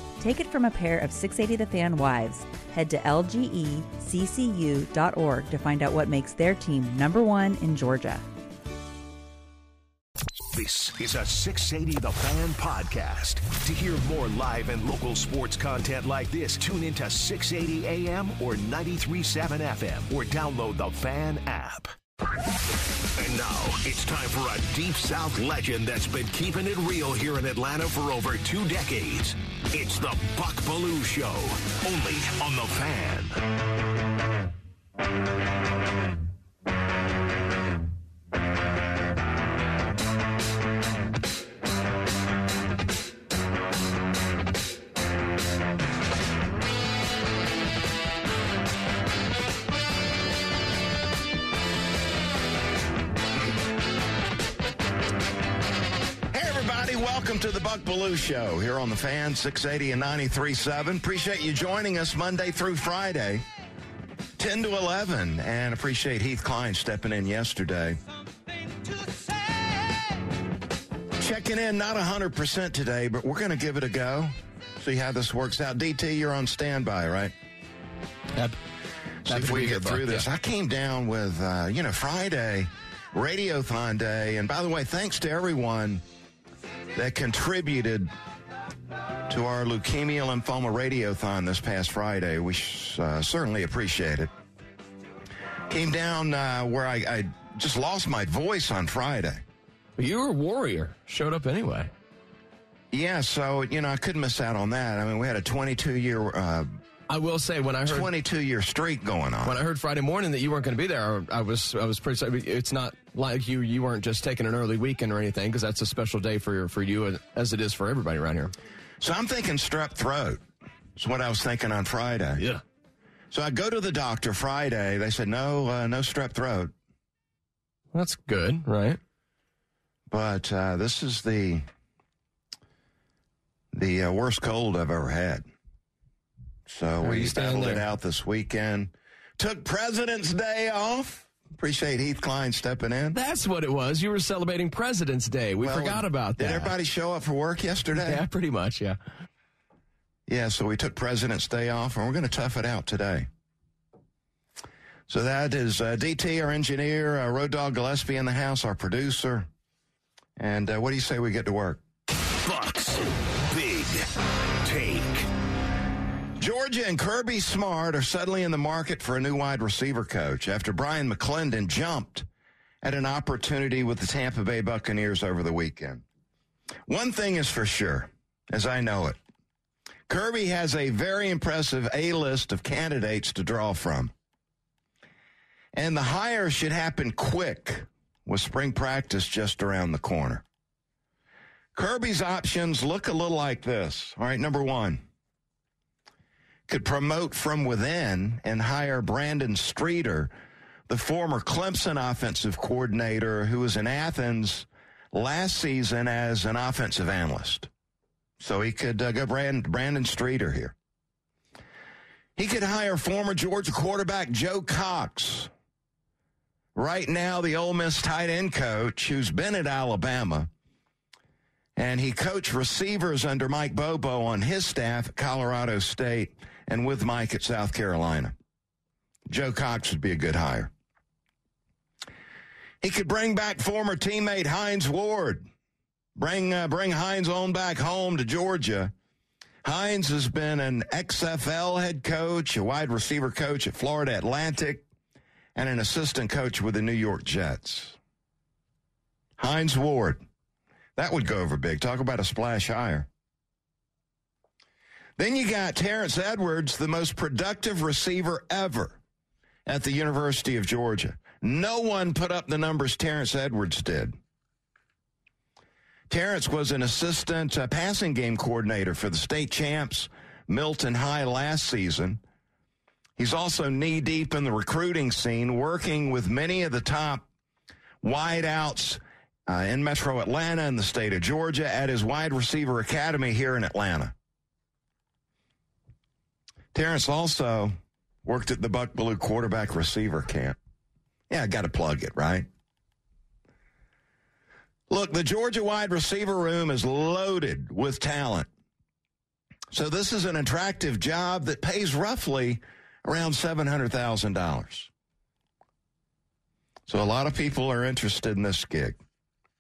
Take it from a pair of 680 The Fan wives. Head to lgeccu.org to find out what makes their team number one in Georgia. This is a 680 The Fan podcast. To hear more live and local sports content like this, tune into 680 AM or 937 FM or download the Fan app. And now it's time for a Deep South legend that's been keeping it real here in Atlanta for over two decades. It's the Buck Belue Show, only on the Fan. Buck Belue Show here on the Fan 680 and 93.7. Appreciate you joining us Monday through Friday, 10 to 11, and appreciate Heath Klein stepping in yesterday. Checking in, not 100% today, but we're going to give it a go. See how this works out. DT, you're on standby, right? Yep. See if we get through this. Yeah. I came down with, uh, you know, Friday, Radiothon Day, and by the way, thanks to everyone – that contributed to our Leukemia Lymphoma Radiothon this past Friday. We uh, certainly appreciate it. Came down uh, where I, I, just lost my voice on Friday. You were a warrior. Showed up anyway. Yeah, so, you know, I couldn't miss out on that. I mean, we had a 22 year uh, I will say when I heard 22 year streak going on. When I heard Friday morning that you weren't going to be there, I was I was pretty. It's not like you you weren't just taking an early weekend or anything because that's a special day for for you as it is for everybody around here. So I'm thinking strep throat. Is what I was thinking on Friday. Yeah. So I go to the doctor Friday. They said no, uh, no strep throat. That's good, right? But uh, this is the the uh, worst cold I've ever had. So we battled it out this weekend. Took President's Day off. Appreciate Heath Klein stepping in. That's what it was. You were celebrating President's Day. We well, forgot about that. Did everybody show up for work yesterday? Yeah, pretty much, yeah. Yeah, so we took President's Day off, and we're going to tough it out today. So that is uh, DT, our engineer, uh, Road Dog Gillespie in the house, our producer. And uh, what do you say we get to work? Bucks. Georgia and Kirby Smart are suddenly in the market for a new wide receiver coach after Brian McClendon jumped at an opportunity with the Tampa Bay Buccaneers over the weekend. One thing is for sure, as I know it, Kirby has a very impressive A list of candidates to draw from. And the hire should happen quick with spring practice just around the corner. Kirby's options look a little like this. All right, number one could promote from within and hire Brandon Streeter, the former Clemson offensive coordinator who was in Athens last season as an offensive analyst. So he could uh, go Brand, Brandon Streeter here. He could hire former Georgia quarterback Joe Cox. Right now, the Ole Miss tight end coach who's been at Alabama. And he coached receivers under Mike Bobo on his staff at Colorado State and with Mike at South Carolina. Joe Cox would be a good hire. He could bring back former teammate Hines Ward. Bring uh, bring Hines on back home to Georgia. Hines has been an XFL head coach, a wide receiver coach at Florida Atlantic, and an assistant coach with the New York Jets. Hines Ward. That would go over big. Talk about a splash hire. Then you got Terrence Edwards, the most productive receiver ever at the University of Georgia. No one put up the numbers Terrence Edwards did. Terrence was an assistant uh, passing game coordinator for the state champs Milton High last season. He's also knee deep in the recruiting scene, working with many of the top wideouts uh, in Metro Atlanta in the state of Georgia at his wide receiver academy here in Atlanta. Terrence also worked at the Buck Belue quarterback receiver camp. Yeah, I got to plug it, right? Look, the Georgia wide receiver room is loaded with talent. So this is an attractive job that pays roughly around $700,000. So a lot of people are interested in this gig.